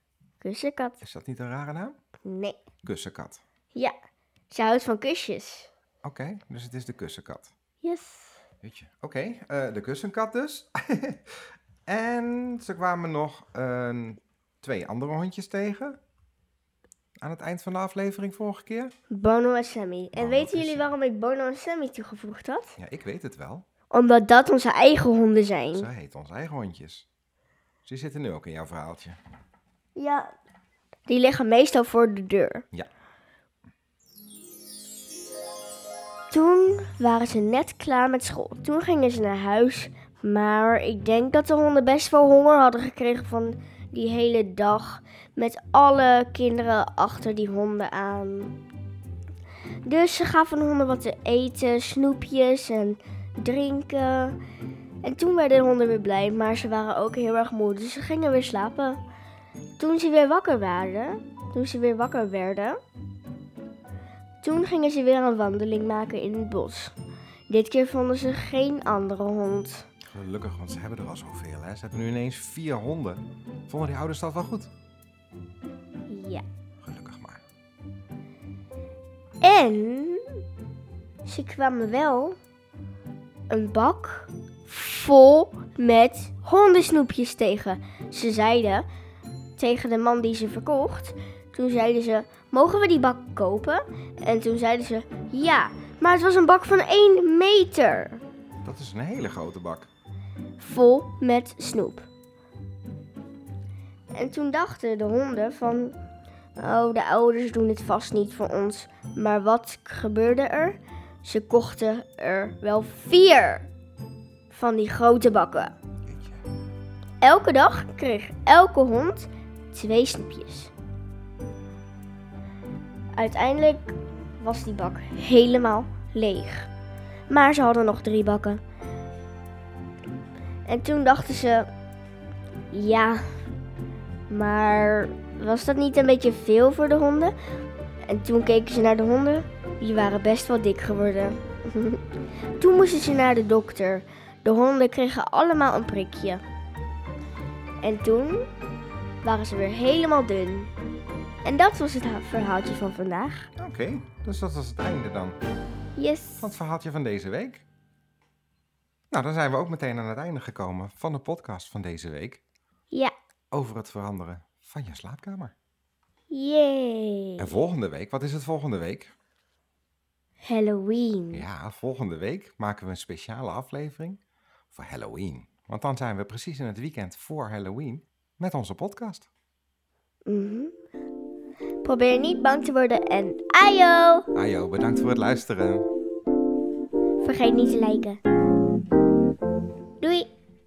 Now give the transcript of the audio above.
Kussenkat. Is dat niet een rare naam? Nee. Kussenkat. Ja, ze houdt van kusjes. Oké, dus het is de kussenkat. Yes. Weet je. Oké, eh, de kussenkat dus. en ze kwamen nog een- twee andere hondjes tegen. Aan het eind van de aflevering vorige keer. Bono en Sammy. En Bono en weten jullie Sammy. waarom ik Bono en Sammy toegevoegd had? Ja, ik weet het wel. Omdat dat onze eigen honden zijn. Ze heet onze eigen hondjes. Ze zitten nu ook in jouw verhaaltje. Ja. Die liggen meestal voor de deur. Ja. Toen waren ze net klaar met school. Toen gingen ze naar huis. Maar ik denk dat de honden best wel honger hadden gekregen van die hele dag. Met alle kinderen achter die honden aan. Dus ze gaven de honden wat te eten, snoepjes en drinken. En toen werden de honden weer blij, maar ze waren ook heel erg moe. Dus ze gingen weer slapen. Toen ze weer wakker waren, toen ze weer wakker werden, toen gingen ze weer een wandeling maken in het bos. Dit keer vonden ze geen andere hond. Gelukkig, want ze hebben er al zoveel. Hè? Ze hebben nu ineens vier honden. Vonden die ouders dat wel goed? Ja. Gelukkig maar. En ze kwamen wel een bak vol met hondensnoepjes tegen. Ze zeiden tegen de man die ze verkocht. Toen zeiden ze: Mogen we die bak kopen? En toen zeiden ze: Ja, maar het was een bak van 1 meter Dat is een hele grote bak. vol met snoep. En toen dachten de honden van, oh de ouders doen het vast niet voor ons. Maar wat gebeurde er? Ze kochten er wel vier van die grote bakken. Jeetje. Elke dag kreeg elke hond twee snoepjes. Uiteindelijk was die bak helemaal leeg. Maar ze hadden nog drie bakken. En toen dachten ze: ja, maar was dat niet een beetje veel voor de honden? En toen keken ze naar de honden, die waren best wel dik geworden. toen moesten ze naar de dokter. De honden kregen allemaal een prikje. En toen waren ze weer helemaal dun. En dat was het ha- verhaaltje van vandaag. Oké, dus dat was het einde dan Yes. van het verhaaltje van deze week. Nou, dan zijn we ook meteen aan het einde gekomen van de podcast van deze week. Ja, Over het veranderen van je slaapkamer. Yay. En volgende week, wat is het volgende week? Halloween. Ja, volgende week maken we een speciale aflevering voor Halloween. Want dan zijn we precies in het weekend voor Halloween met onze podcast. Mhm. Probeer niet bang te worden en ajo! Ajo, bedankt voor het luisteren. Vergeet niet te liken.